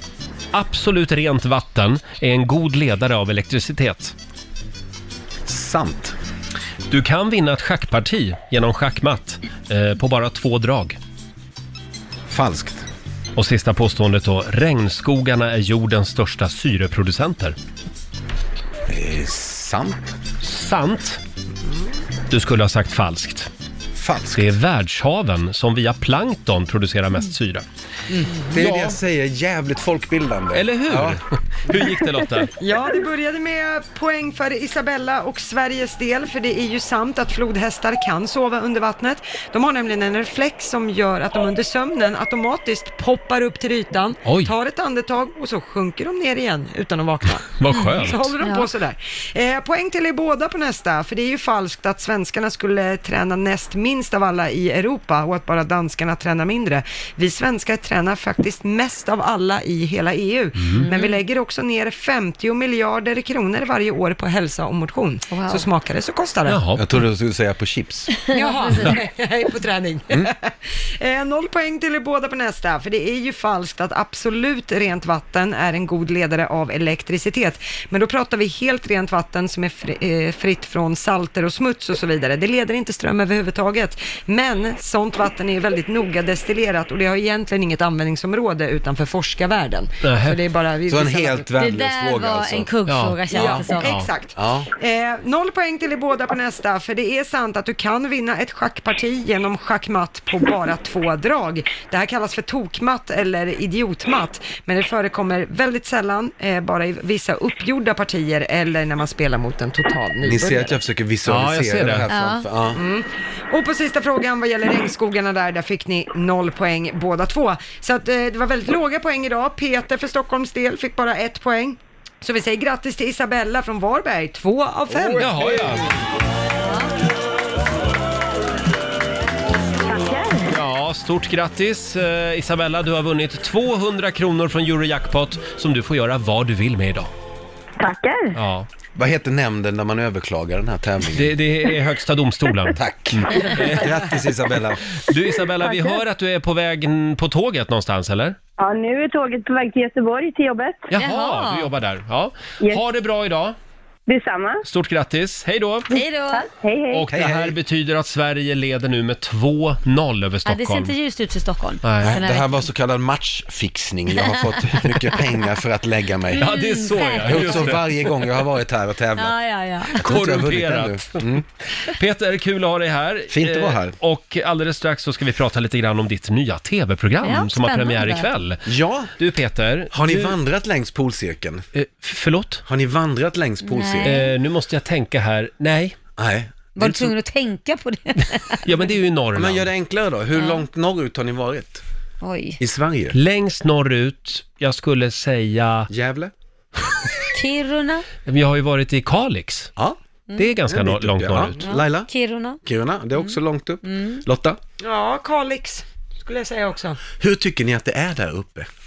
Absolut rent vatten är en god ledare av elektricitet. Sant. Du kan vinna ett schackparti genom schackmatt eh, på bara två drag. Falskt. Och sista påståendet då. Regnskogarna är jordens största syreproducenter. Eh, sant. Sant. Du skulle ha sagt falskt. Falskt. Det är världshaven som via plankton producerar mest syre. Det är det jag säger, jävligt folkbildande. Eller hur? Ja. Hur gick det Lotta? Ja, det började med poäng för Isabella och Sveriges del, för det är ju sant att flodhästar kan sova under vattnet. De har nämligen en reflex som gör att de under sömnen automatiskt poppar upp till ytan, Oj. tar ett andetag och så sjunker de ner igen utan att vakna. Vad skönt. Så håller de på sådär. Eh, poäng till er båda på nästa, för det är ju falskt att svenskarna skulle träna näst minst av alla i Europa och att bara danskarna tränar mindre. Vi svenskar tränar faktiskt mest av alla i hela EU, men vi lägger också ner 50 miljarder kronor varje år på hälsa och motion. Wow. Så smakar det så kostar det. Jaha. Jag trodde du skulle säga på chips. Jaha, jag är på träning. Mm. eh, noll poäng till er båda på nästa, för det är ju falskt att absolut rent vatten är en god ledare av elektricitet. Men då pratar vi helt rent vatten som är fri, eh, fritt från salter och smuts och så vidare. Det leder inte ström överhuvudtaget. Men sånt vatten är ju väldigt noga destillerat och det har egentligen inget användningsområde utanför forskarvärlden. Nähä. Så det är bara... vi- Så en vissa- helt Det värdelös där var fråga alltså. en kuggfråga Ja. känns Ja, det som. exakt. Ja. Eh, noll poäng till er båda på nästa, för det är sant att du kan vinna ett schackparti genom schackmatt på bara två drag. Det här kallas för tokmatt eller idiotmatt, men det förekommer väldigt sällan, eh, bara i vissa uppgjorda partier eller när man spelar mot en total Ni ser att nybörjare. jag försöker visualisera ser det. det. här Ja. framför. Ja. Och på sista frågan vad gäller regnskogarna där, där fick ni noll poäng båda två. Så att, eh, det var väldigt låga poäng idag. Peter för Stockholms del fick bara ett poäng. Så vi säger grattis till Isabella från Varberg, två av fem. Jaha, ja. Tackar. ja, stort grattis eh, Isabella. Du har vunnit 200 kronor från Eurojackpot som du får göra vad du vill med idag. Tackar. Ja, Vad heter nämnden när man överklagar den här tävlingen? det, det är Högsta domstolen. Tack. Grattis Isabella. Du Isabella, vi hör att du är på väg n- på tåget någonstans eller? Ja, nu är tåget på väg till Göteborg till jobbet. Jaha, Jaha. du jobbar där. Ja. Yes. Ha det bra idag. Detsamma. Stort grattis, hej då! Hej då! Hej, hej. Och det här hej. betyder att Sverige leder nu med 2-0 över Ja, det ser Stockholm. inte ljust ut för Stockholm. Nej, den här Det här veckan. var så kallad matchfixning. Jag har fått mycket pengar för att lägga mig. Ja, det är så Mm, ja. Jag har gjort Just så det. varje gång jag har varit här och tävlat. Ja, ja, ja. Jag tror inte jag har vunnit Korrumperat. ännu. Mm. Peter, kul att ha dig här. Fint att vara här. Eh, Och alldeles strax så ska vi prata lite grann om ditt nya tv-program Ja, som har spännande. premiär ikväll. Ja, Du Peter, har ni du, vandrat längs polcirkeln? eh, f- förlåt? Har ni vandrat längs polcirkeln? Eh, nu måste jag tänka här. Nej, Nej. Var du tvungen att tänka på det? ja men det är ju i Norrland. Men gör det enklare då. Hur långt norrut har ni varit? Oj. I Sverige? Längst norrut, jag skulle säga, Gävle? Kiruna, jag har ju varit i Kalix. Ja. Mm. Det är ganska Det är no- lite långt upp, ja. norrut. Ja. Laila? Kiruna. Kiruna, det är Mm. också långt upp. Lotta, Ja, Kalix skulle jag säga också. hur tycker ni att det är där uppe?